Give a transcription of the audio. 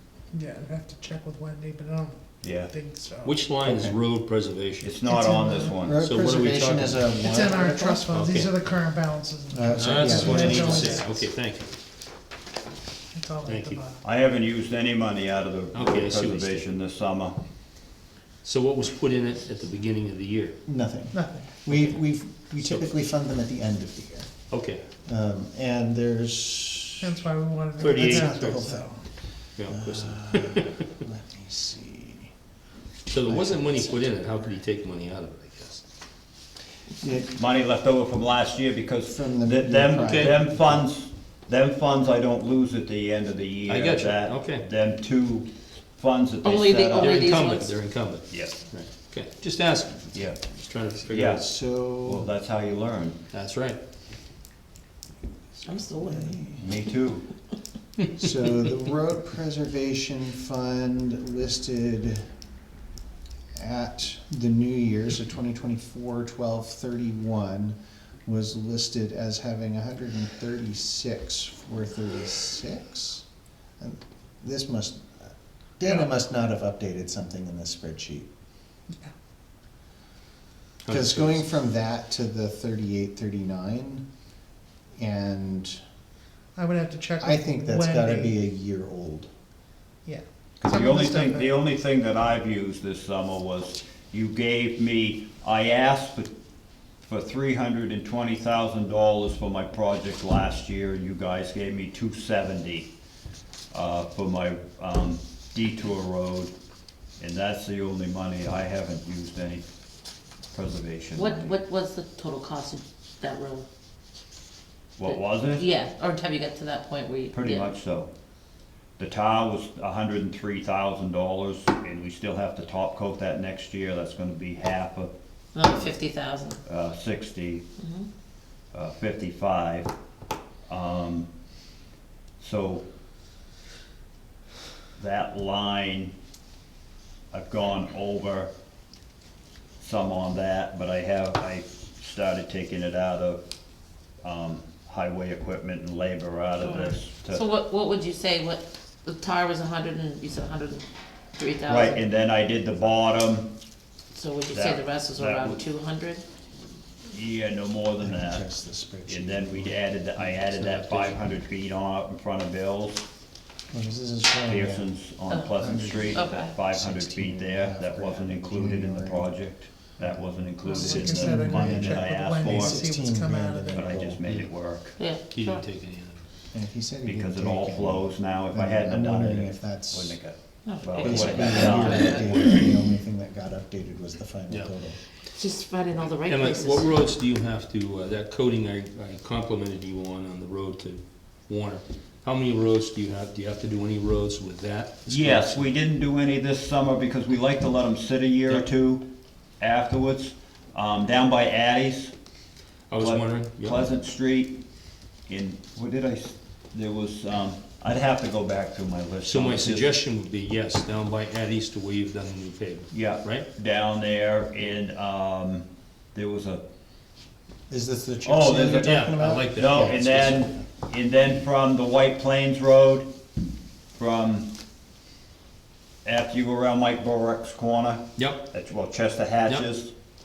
Yeah, I'd have to check with Wendy, but I don't yeah. think so. Which line is Okay. road preservation? It's not It's in on the- this one. Road So what are we preservation is a. It's in our warrant trust funds, these Okay. are the current balances. Uh, so, Ah, That's yeah, what I that's need to what it say, okay, thank you. It's all at Thank the you. bottom. I haven't used any money out of the road Okay, I see what you're saying. preservation this summer. So what was put in it at the beginning of the year? Nothing. Nothing. We, we've, we typically fund them at the end of the year. Okay, Um, and there's, let That's why we wanted. to- 38. That's not the whole Thirty. thing. yeah, of course. Uh, me see. So there wasn't money put in it, how could he take money out of it, I guess? Yeah, Money left over from last year because From the- th- them, Okay. them funds, them funds I don't lose at the end of the year. I got you. That- Okay. Them two funds that Only they the set up. Only They're these incumbent, ones? they're incumbent. Yes, Right, okay, just asking, yeah, just trying to figure out. well, So, that's how you learn, That's right. I'm still learning. me too. so the road preservation fund listed at the new year, so 2024 twelve thirty-one, was listed as having hundred and thirty-six, four thirty-six. And This must, Dana must not have updated something in this spreadsheet. Because going from that to the thirty-eight, thirty-nine, and I would have to check. I with think that's gotta Wendy. be a year old. Yeah. Some The of only stuff thing, that- the only thing that I've used this summer was, you gave me, I asked for, for three hundred and twenty thousand dollars for my project last year, and you guys gave me two seventy, uh, for my, um, detour road, and that's the only money, I haven't used any preservation What, money. what was the total cost of that road? What was it? Yeah, or have you got to that point where you? Pretty yeah. much so. The tile was hundred and three thousand dollars, and we still have to top coat that next year, that's gonna be half of Another fifty thousand. uh, sixty, Mm-hmm. uh, fifty-five. Um, so that line, I've gone over some on that, but I have, I started taking it out of, um, highway equipment and labor out of this So to, what, what would you say, what, the tire was a hundred and, you said a hundred and three right, thousand? and then I did the bottom, So would you say that- the rest was that around would- two hundred? yeah, no more than that. Just the spreadsheet. And then we added, I added that five hundred feet on up in front of Bill's. Well, this is showing that Pearson's on Pleasant Street, Okay. five hundred feet there, that wasn't included in the project. That wasn't included in the money that I asked for, See what's come out of but it. I just made it work. Yeah. He sure. didn't take any of And he said he didn't Because it all take flows now, if I I'm- hadn't I'm done it, wondering it if that's wouldn't have No, got, well, it it's- would have Basically, got a year done. updated, the only thing that got updated was the final Yeah. total. Just finding all the right it. Emma, what places. roads do you have to, uh, that coating I I complimented you on, on the road to Warner? How many roads do you have, do you have to do any roads with that? Yes, we didn't do any this summer because we like to let them sit a year or Yeah. two afterwards. Um, down by Addie's, I was Ple- wondering. yeah. Pleasant Street, in, what did I, s- there was, um, I'd have to go back through my list. So my Just- suggestion would be, yes, down by Addie's to where you've done the new pavement. Yeah. Right? Down there in, um, there was a, Is this the chip Oh, seal there's you're a- yeah, talking I about? like that. no, Yeah, and it's then, and then from the White Plains Road, from, after you go around Mike Borick's corner, Yep, that's, well, Chester Hatches,